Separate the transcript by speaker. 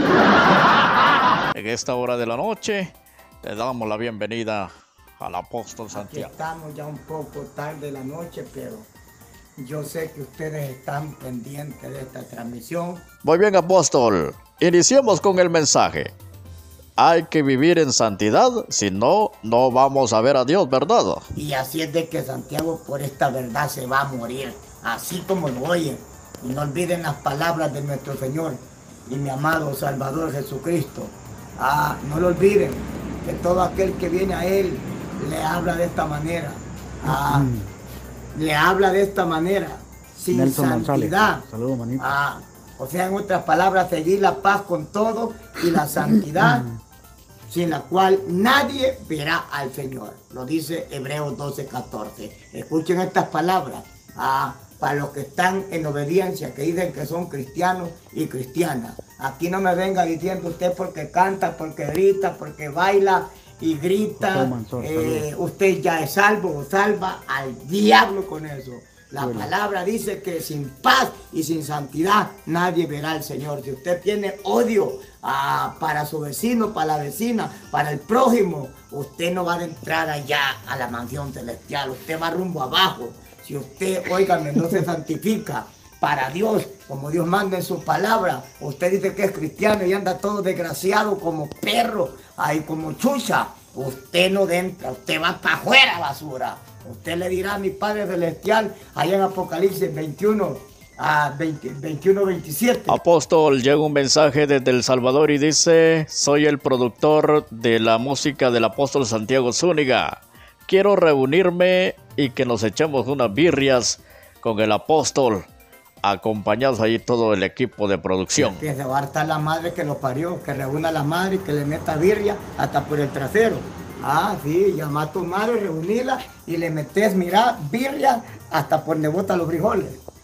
Speaker 1: En esta hora de la noche le damos la bienvenida al apóstol
Speaker 2: Aquí
Speaker 1: Santiago.
Speaker 2: estamos ya un poco tarde de la noche, pero yo sé que ustedes están pendientes de esta transmisión.
Speaker 1: Muy bien, apóstol. Iniciemos con el mensaje. Hay que vivir en santidad, si no, no vamos a ver a Dios, ¿verdad?
Speaker 2: Y así es de que Santiago por esta verdad se va a morir, así como lo oyen. Y no olviden las palabras de nuestro Señor y mi amado Salvador Jesucristo. Ah, no lo olviden, que todo aquel que viene a Él le habla de esta manera. Ah, le habla de esta manera, sin
Speaker 3: Nelson
Speaker 2: santidad.
Speaker 3: Saludos, manito.
Speaker 2: Ah, o sea, en otras palabras, seguir la paz con todo y la santidad, sin la cual nadie verá al Señor. Lo dice Hebreos 12, 14. Escuchen estas palabras. Ah, para los que están en obediencia, que dicen que son cristianos y cristianas. Aquí no me venga diciendo usted porque canta, porque grita, porque baila y grita.
Speaker 3: Mansor,
Speaker 2: eh, usted ya es salvo o salva al diablo con eso. La
Speaker 3: Bueno.
Speaker 2: palabra dice que sin paz y sin santidad nadie verá al Señor. Si usted tiene odio ah, para su vecino, para la vecina, para el prójimo, usted no va a entrar allá a la mansión celestial. Usted va rumbo abajo. Si usted, óigame, no se santifica para Dios, como Dios manda en su palabra, usted dice que es cristiano y anda todo desgraciado como perro, ahí como chucha. Usted no entra, usted va para afuera, basura. Usted le dirá a mi Padre Celestial, allá en Apocalipsis 21, a 20 21, 27.
Speaker 1: Apóstol, llega un mensaje desde El Salvador y dice, soy el productor de la música del apóstol Santiago Zúñiga. Quiero reunirme y que nos echemos unas birrias con el apóstol, acompañados ahí todo el equipo de producción.
Speaker 2: Que se va a hartar la madre que lo parió, que reúna a la madre y que le meta birria hasta por el trasero. Ah, sí, llama a tu madre, reunila y le metes, mira, birria hasta por donde los frijoles.